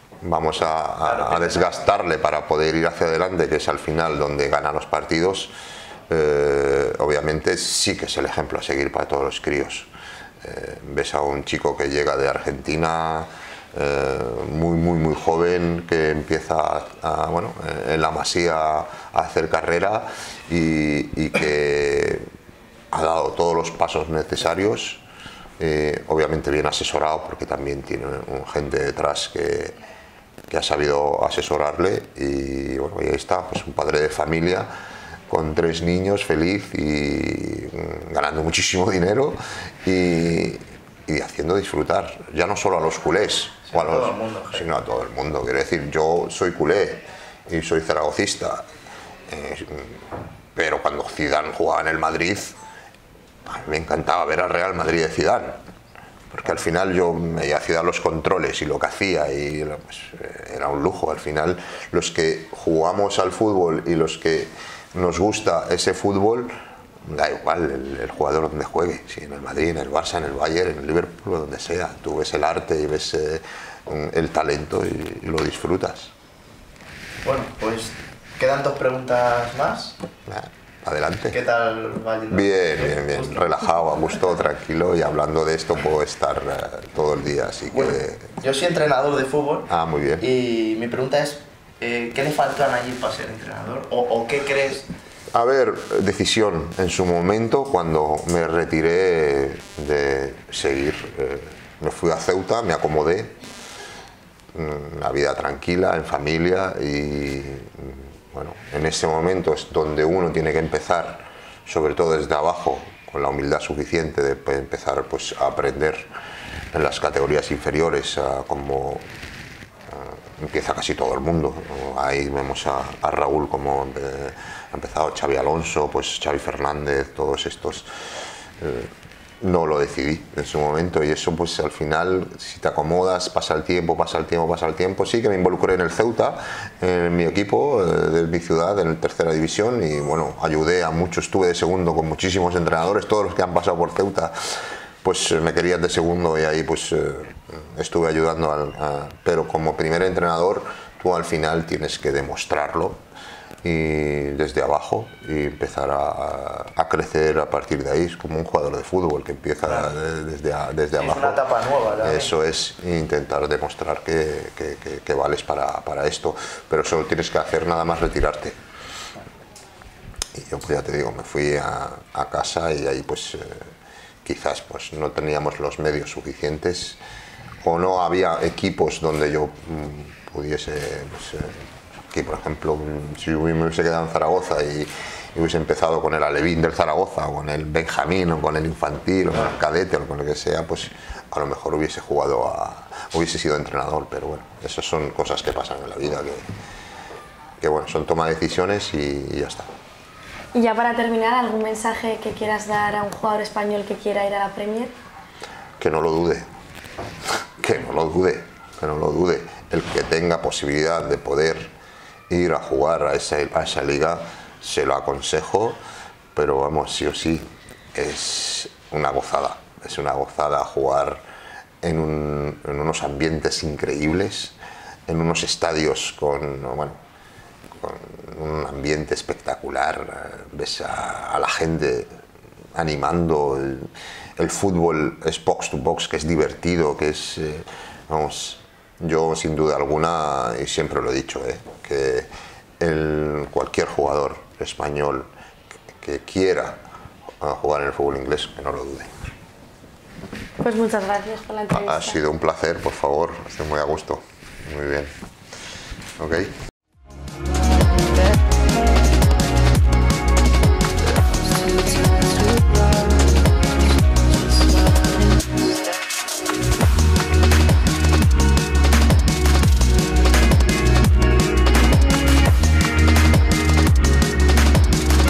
vamos a, desgastarle para poder ir hacia adelante, que es al final donde gana los partidos, eh, obviamente sí que es el ejemplo a seguir para todos los críos. Eh, ves a un chico que llega de Argentina, eh, muy, muy, muy joven, que empieza a, a, bueno, en la masía a hacer carrera y, y que ha dado todos los pasos necesarios, eh, obviamente bien asesorado, porque también tiene un gente detrás que, que ha sabido asesorarle y bueno, y ahí está, pues un padre de familia con tres niños feliz y mm, ganando muchísimo dinero y, y haciendo disfrutar, ya no solo a los culés, o a los- el mundo, sino a todo el mundo. Quiero decir, yo soy culé y soy zaragocista, eh, pero cuando Zidane jugaba en el Madrid, a mí me encantaba ver al Real Madrid de Zidane porque al final yo me hacía los controles y lo que hacía y pues, eh, era un lujo. Al final los que jugamos al fútbol y los que nos gusta ese fútbol, da igual el, el jugador donde juegue, si en el Madrid, en el Barça, en el Bayern, en el Liverpool, donde sea, tú ves el arte y ves eh, el talento y, y lo disfrutas. Bueno, pues quedan dos preguntas más. Nah, Adelante. ¿Qué tal va? Bien, bien, bien, Justo. relajado, a gusto, tranquilo y hablando de esto puedo estar eh, todo el día, así que... Yo soy entrenador de fútbol Ah, muy bien. y mi pregunta es, eh, ¿qué le faltó a Nayib para ser entrenador? ¿O, o qué crees? A ver, decisión. En su momento, cuando me retiré de seguir, eh, me fui a Ceuta, me acomodé, mm, una vida tranquila, en familia y mm, bueno, en ese momento es donde uno tiene que empezar, sobre todo desde abajo, con la humildad suficiente de empezar pues, a aprender en las categorías inferiores, como empieza casi todo el mundo. Ahí vemos a, a Raúl como eh, ha empezado Xavi Alonso, pues Xavi Fernández, todos estos. eh, no lo decidí en su momento y eso pues al final si te acomodas pasa el tiempo pasa el tiempo pasa el tiempo sí que me involucré en el Ceuta en mi equipo eh, de mi ciudad en la tercera división y bueno ayudé a muchos estuve de segundo con muchísimos entrenadores todos los que han pasado por Ceuta pues eh, me querían de segundo y ahí pues eh, estuve ayudando al, a- pero como primer entrenador tú al final tienes que demostrarlo y desde abajo y empezar a, a crecer a partir de ahí. Es como un jugador de fútbol que empieza Claro. desde, a- desde Sí, es abajo. una etapa nueva, eso es intentar demostrar que, que- que- que vales para, para esto. Pero solo tienes que hacer nada más retirarte. Y yo pues ya te digo me fui a, a casa y ahí pues eh, quizás pues no teníamos los medios suficientes o no había equipos donde yo mm, pudiese pues, eh, aquí por ejemplo si me hubiese quedado en Zaragoza y, y hubiese empezado con el Alevín del Zaragoza o con el Benjamín o con el infantil o con el cadete o con lo que sea pues a lo mejor hubiese jugado a hubiese sido entrenador pero bueno esas son cosas que pasan en la vida que, que bueno son toma de decisiones y- y ya está Y ya para terminar, ¿algún mensaje que quieras dar a un jugador español que quiera ir a la Premier? que no lo dude, que no lo dude. que no lo dude. El que tenga posibilidad de poder ir a jugar a esa, liga, se lo aconsejo, pero vamos, sí o sí, es una gozada, es una gozada jugar en, unos ambientes increíbles, en unos estadios con un ambiente espectacular, ves a, la gente animando, el, fútbol es box to box, que es divertido, que es, eh, vamos, yo sin duda alguna, y siempre lo he dicho, eh, que el, cualquier jugador español que, quiera ah, jugar en el fútbol inglés, que no lo dude. Pues muchas gracias por la entrevista. Ha sido un placer, por favor, estoy muy a gusto. Muy bien. ¿Ok?